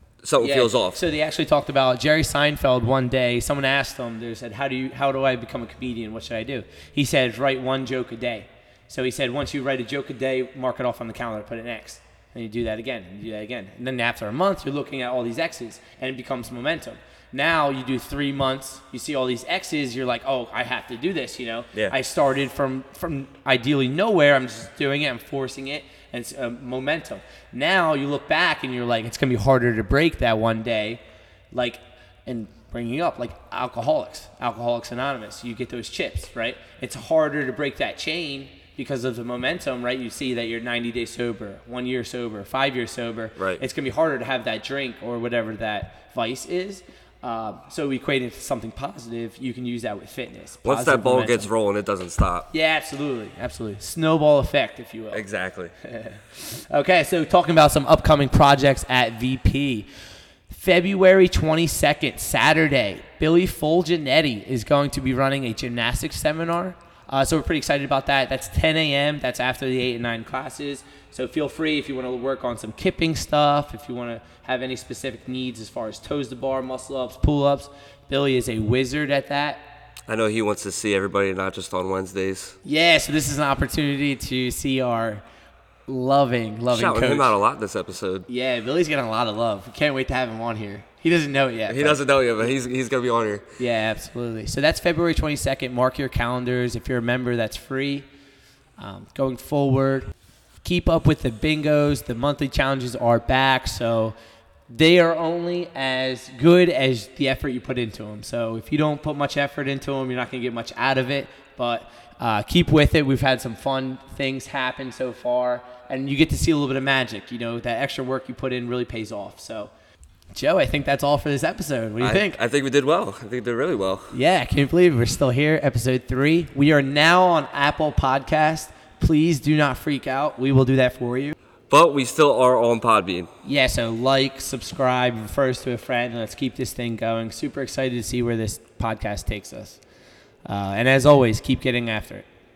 something Yeah, feels off. So they actually talked about Jerry Seinfeld one day. Someone asked him, they said, "How do you how do I become a comedian? What should I do?" He said, "Write one joke a day." So he said, once you write a joke a day, mark it off on the calendar, put an X, and you do that again, and you do that again, and then after a month, you're looking at all these X's, and it becomes momentum. Now you do three months, you see all these X's, you're like, oh, I have to do this, you know. Yeah. I started from from ideally nowhere. I'm just doing it. I'm forcing it, and it's uh, momentum. Now you look back and you're like, it's gonna be harder to break that one day, like, and bringing up like alcoholics, Alcoholics Anonymous. You get those chips, right? It's harder to break that chain because of the momentum, right? You see that you're 90 days sober, one year sober, five years sober. Right. It's gonna be harder to have that drink or whatever that vice is. Um, so we equate it to something positive. You can use that with fitness. Once that ball momentum. gets rolling, it doesn't stop. Yeah, absolutely, absolutely. Snowball effect, if you will. Exactly. Okay, so talking about some upcoming projects at VP. February 22nd, Saturday, Billy Fulgenetti is going to be running a gymnastics seminar. Uh, so we're pretty excited about that. That's 10 a.m. That's after the 8 and 9 classes. So feel free if you want to work on some kipping stuff, if you want to have any specific needs as far as toes to bar, muscle ups, pull ups. Billy is a wizard at that. I know he wants to see everybody, not just on Wednesdays. Yeah, so this is an opportunity to see our loving, loving Shouting coach. him out a lot this episode. Yeah, Billy's getting a lot of love. Can't wait to have him on here. He doesn't know it yet. He but- doesn't know yet, but he's he's gonna be on here. Yeah, absolutely. So that's February 22nd. Mark your calendars. If you're a member, that's free. Um, going forward, keep up with the bingos. The monthly challenges are back, so they are only as good as the effort you put into them. So if you don't put much effort into them, you're not going to get much out of it. But uh, keep with it. We've had some fun things happen so far, and you get to see a little bit of magic. You know, that extra work you put in really pays off. So. Joe, I think that's all for this episode. What do you I, think? I think we did well. I think we did really well. Yeah, I can't believe we're still here, episode three. We are now on Apple Podcast. Please do not freak out. We will do that for you. But we still are on Podbean. Yeah, so like, subscribe, refer us to a friend, and let's keep this thing going. Super excited to see where this podcast takes us. Uh, and as always, keep getting after it.